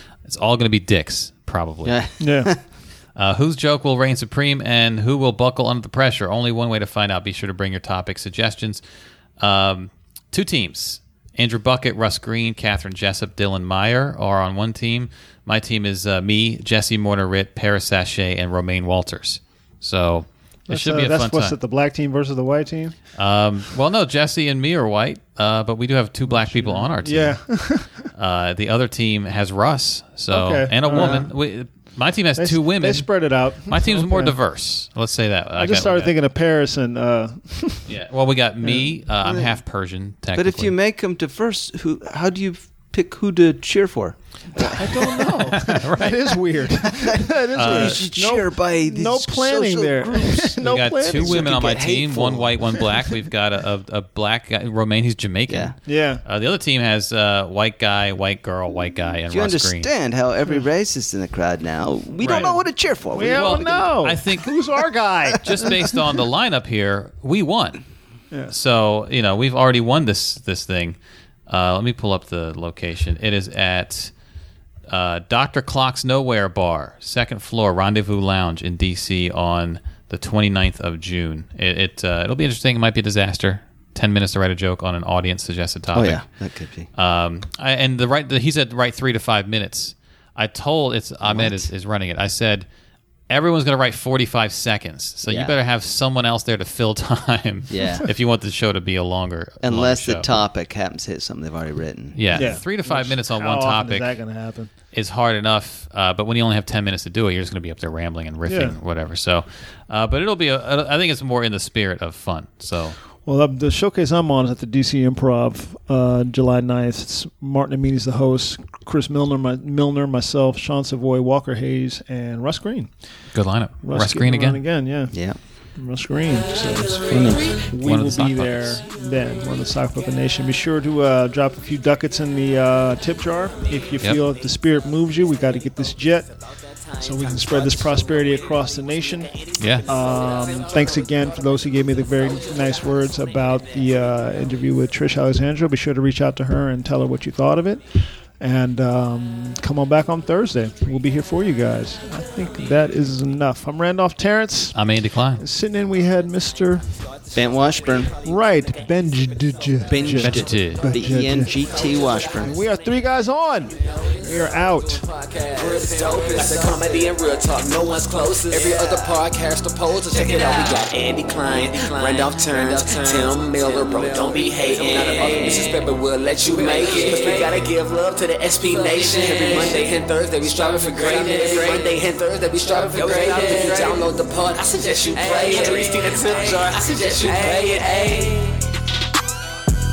It's all going to be dicks, probably. Yeah. Yeah. Uh, whose joke will reign supreme and who will buckle under the pressure? Only one way to find out. Be sure to bring your topic suggestions. Um, two teams Andrew Bucket, Russ Green, Catherine Jessup, Dylan Meyer are on one team. My team is uh, me, Jesse Mortar Ritt, Paris Sachet, and Romaine Walters. So it should be a that's fun what's time. it, the black team versus the white team? um, well, no, Jesse and me are white, uh, but we do have two black people on our team. Yeah. Uh, the other team has Russ, so Okay. and a All woman. right. We, my team has They- two women. They spread it out. My team's more Okay. diverse. Let's say that. I just started thinking of Paris and uh, Yeah. Well, we got me. Uh, I'm half Persian. Technically. But if you make them to first, who? How do you pick who to cheer for? I don't know. That is weird. that is you weird. should Uh, No- cheer Uh, by these no planning social there. groups. no we got planning. two women could on my get team, hateful. one white, one black. We've got a, a, a black guy, Romaine. He's Jamaican. Yeah. Yeah. Uh, the other team has uh, white guy, white girl, white guy, and Do you Russ Green. understand how every racist in the crowd now? We Right. don't know what to cheer for. we don't well, know. I think- who's our guy? Just based on the lineup here, we won. So you know we've already won this this thing. Uh, let me pull up the location. It is at uh, Doctor Clock's Nowhere Bar, second floor, Rendezvous Lounge in D.C. on the 29th of June. It, it uh, it'll be interesting. It might be a disaster. Ten minutes to write a joke on an audience suggested oh topic. yeah, that could be. Um, I, and the right, the, he said right three to five minutes. I told it's Ahmed is, is running it. I said everyone's going to write forty five seconds, so Yeah. you better have someone else there to fill time. Yeah. if you want the show to be a longer, Unless longer the show. topic happens to hit something they've already written. Yeah, three to five Which- minutes on how one often topic Is that going to happen? is hard enough, uh, but when you only have 10 minutes to do it, you're just going to be up there rambling and riffing, Yeah. whatever. So, uh, but it'll be, a, I think it's more in the spirit of fun. So, Well, uh, the showcase I'm on is at the DC Improv, uh, July 9th. It's Martin Amini's the host, Chris Milner, my, Milner, myself, Sean Savoy, Walker Hayes, and Russ Green. good lineup. Russ, Green getting around again. again, yeah. Yeah. Russ Green. So it's we One of will the sock be there puppets. then. One of the sock puppet nation. Be sure to uh, drop a few ducats in the uh, tip jar if you Yep. feel the spirit moves you. We got to get this jet so we can spread this prosperity across the nation. Yeah. Um, thanks again for those who gave me the very nice words about the uh, interview with Trish Alexandra. Be sure to reach out to her and tell her what you thought of it. And um, come on back on Thursday. We'll be here for you guys. I think that is enough. I'm Randolph Terrence. I'm Andy Klein. Sitting in, we had Mr. Ben Washburn. Right, Ben. J- J- J- Ben J- J- J- J- The E N G T Washburn. We are three guys on. We are out. podcast. We're the dopest. It's comedy and real talk. No one's closest. Every other podcast opposed. Check, Check it out. We got Andy Klein, Randolph Turns, Tim Miller, bro. Don't be hating. Not above disrespect, but we'll let you make it. 'Cause we gotta give love to the SP Nation. Every Monday and Thursday, we striving for greatness. Every Monday and Thursday, we striving for greatness. If you download the pod, I suggest you play it. At least in the tip jar, I suggest you play it.